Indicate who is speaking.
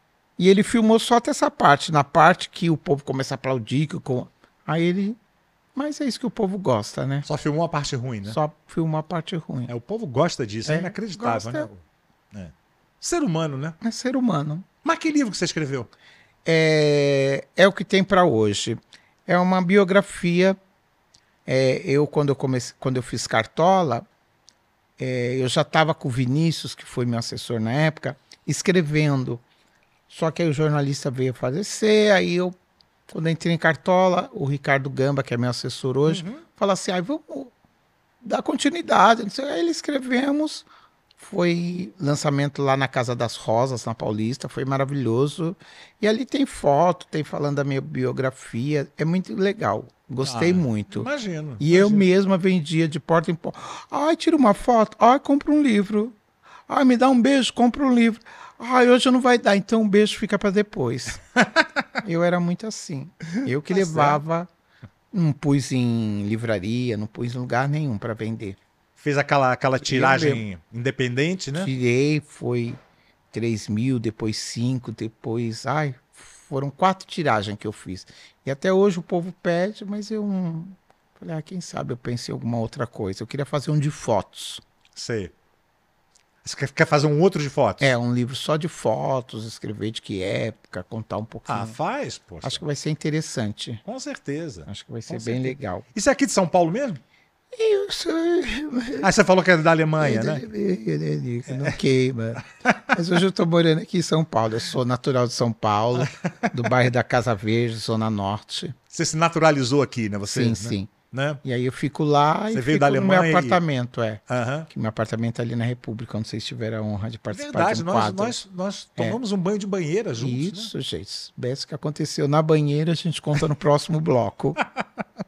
Speaker 1: E ele filmou só até essa parte. Na parte que o povo começa a aplaudir. Que o co- Aí ele. Mas é isso que o povo gosta, né?
Speaker 2: Só filmou a parte ruim, né?
Speaker 1: Só filmou a parte ruim.
Speaker 2: É, o povo gosta disso, é,
Speaker 1: É,
Speaker 2: inacreditável,
Speaker 1: gosta.
Speaker 2: né? É. Ser humano, né?
Speaker 1: É ser humano.
Speaker 2: Mas que livro que você escreveu?
Speaker 1: é, é o que tem para hoje. É uma biografia. É, eu quando eu comecei, quando eu fiz Cartola, é, eu já estava com o Vinícius, que foi meu assessor na época, escrevendo. Só que aí o jornalista veio falecer, aí eu quando eu entrei em Cartola, o Ricardo Gamba, que é meu assessor hoje,
Speaker 2: Uhum.
Speaker 1: fala assim: "Ai, vamos dar continuidade". Não sei, Aí ele escrevemos foi lançamento lá na Casa das Rosas, na Paulista, foi maravilhoso. E ali tem foto, tem falando da minha biografia, é muito legal. Gostei
Speaker 2: Ah,
Speaker 1: muito.
Speaker 2: Imagino.
Speaker 1: E eu
Speaker 2: imagino.
Speaker 1: mesma vendia de porta em porta. Ai, tira uma foto. Ai, compra um livro. Ai, me dá um beijo, compra um livro. Ai, hoje não vai dar, então um beijo fica para depois. eu era muito assim. Eu que
Speaker 2: Tá
Speaker 1: levava, não pus em livraria, não pus em lugar nenhum para vender.
Speaker 2: Fez aquela, aquela tiragem independente, né?
Speaker 1: Tirei, foi 3 mil, depois 5, depois. Ai, foram quatro tiragens que eu fiz. E até hoje o povo pede, mas eu não. Falei, ah, quem sabe eu pensei em alguma outra coisa. Eu queria fazer um de fotos.
Speaker 2: Sei. Você quer, quer fazer um outro de fotos?
Speaker 1: É, um livro só de fotos, escrever de que época, contar um pouquinho.
Speaker 2: Ah, faz, poxa.
Speaker 1: Acho que vai ser interessante.
Speaker 2: Com certeza.
Speaker 1: Acho que vai ser bem
Speaker 2: certeza. É
Speaker 1: legal.
Speaker 2: Isso é aqui de São Paulo mesmo?
Speaker 1: Eu sou.
Speaker 2: Ah, você falou que era da Alemanha,
Speaker 1: É,
Speaker 2: né?
Speaker 1: Não queima. Mas hoje eu tô morando aqui em São Paulo. Eu sou natural de São Paulo, do bairro da Casa Verde, Zona Norte.
Speaker 2: Você se naturalizou aqui, né? Você,
Speaker 1: sim,
Speaker 2: né?
Speaker 1: sim.
Speaker 2: Né?
Speaker 1: E aí eu fico lá e
Speaker 2: Você veio
Speaker 1: fico
Speaker 2: da
Speaker 1: no meu
Speaker 2: Alemanha e-
Speaker 1: apartamento, é.
Speaker 2: Aham.
Speaker 1: Que meu apartamento é ali na República, onde vocês tiveram a honra de participar
Speaker 2: Verdade,
Speaker 1: de um
Speaker 2: nós,
Speaker 1: quadro.
Speaker 2: nós, nós tomamos um banho de banheira juntos, né?
Speaker 1: Isso, gente. Bem, Isso que aconteceu na banheira, a gente conta no próximo bloco.